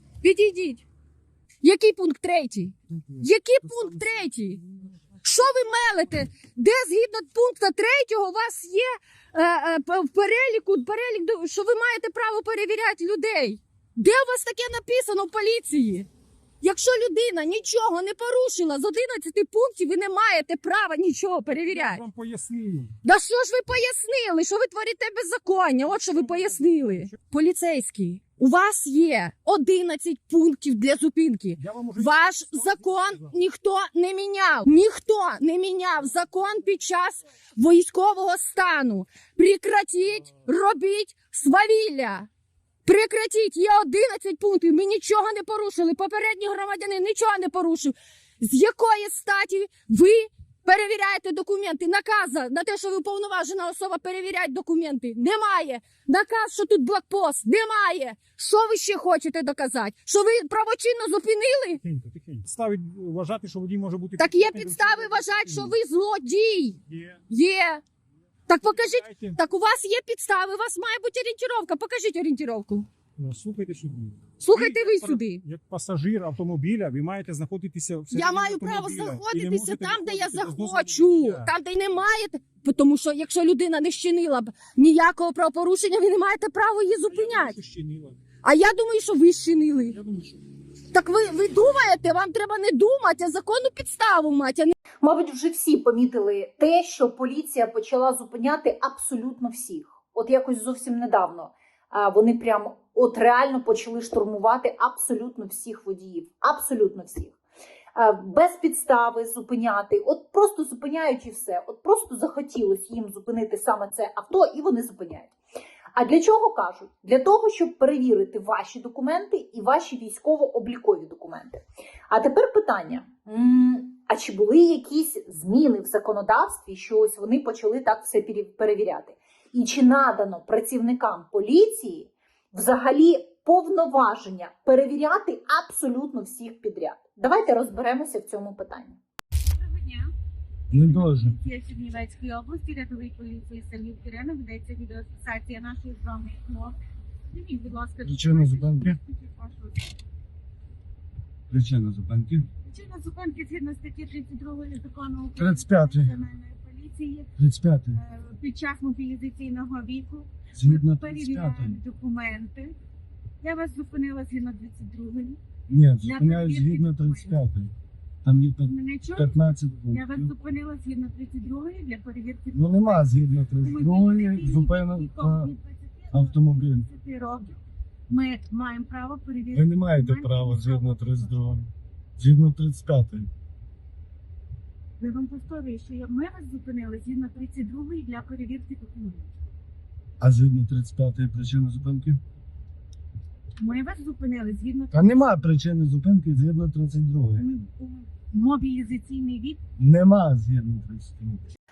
Підійдіть. Який пункт третій? Який пункт третій? Що ви мелите? Де згідно пункту третього у вас є е, е, в переліку, перелік, що ви маєте право перевіряти людей? Де у вас таке написано в поліції? Якщо людина нічого не порушила з 11 пунктів, ви не маєте права нічого Я перевіряти. вам пояснив. Да що ж ви пояснили? Що ви творите беззаконня? От що ви пояснили. Поліцейський, у вас є 11 пунктів для зупинки. Я вам Ваш закон ніхто не міняв. Ніхто не міняв закон під час військового стану. Прекратіть робіть свавілля. Прекратіть, є 11 пунктів. Ми нічого не порушили. Попередній громадянин нічого не порушив. З якої статі ви перевіряєте документи? Наказа на те, що ви повноважена особа перевіряти документи. Немає. Наказ, що тут блокпост. Немає. Що ви ще хочете доказати? Що ви правочинно зупинили? Тихенько, тихенько. Ставить вважати, що водій може бути... Так є підстави вважати, що ви злодій. Є. Є. Так покажіть. Дайте. Так у вас є підстави, у вас має бути орієнтировка. Покажіть орієнтировку. Ну, Слухайте сюди. Слухайте ви сюди. Як пасажир автомобіля, ви маєте знаходитися в Я маю право знаходитися там, де я захочу. Там, де не маєте. Тому що якщо людина не щинила б ніякого правопорушення, ви не маєте права її А я думаю, зупиняти. А я думаю, що ви щинили. Я думаю, що... Так ви, ви думаєте, вам треба не думати, а законну підставу мати, а не Мабуть, вже всі помітили те, що поліція почала зупиняти абсолютно всіх. От якось зовсім недавно вони прям от реально почали штурмувати абсолютно всіх водіїв. Абсолютно всіх. Без підстави зупиняти, от просто зупиняють і все. От просто захотілося їм зупинити саме це авто, і вони зупиняють. А для чого кажуть? Для того, щоб перевірити ваші документи і ваші військово-облікові документи. А тепер питання: а чи були якісь зміни в законодавстві, що ось вони почали так все перевіряти? І чи надано працівникам поліції взагалі повноваження перевіряти абсолютно всіх підряд? Давайте розберемося в цьому питанні. Доброго дня. Не дуже. Поліція Чернівецької області, рядовий поліції Сергій Кирина, ведеться відеофіксація нашої з вами розмови. Будь ласка, Причина зупинки? Причина зупинки. Причина зупинки згідно статті 32 закону України 35. про національної поліції 35. е, під час мобілізаційного віку Згідно ми 35. перевіряємо документи. Я вас зупинила згідно 32 Ні, зупиняю перевірки згідно 35. Там є п'ят- Мене чуєте? 15 Я вас пунктів. зупинила згідно 32 для перевірки. Ну нема згідно 32 дітей зупинок на від 20 автомобіль. 20 років. Ми маємо право перевірити. Ви не маєте документи права згідно 32. Згідно 35-ї. Я вам повторюю, що я- ми вас зупинили згідно 32 для перевірки документів. А згідно 35-ї причини зупинки? Ми вас зупинили згідно Та нема причини зупинки згідно 32. М, мобілізаційний вік. Нема згідно 32.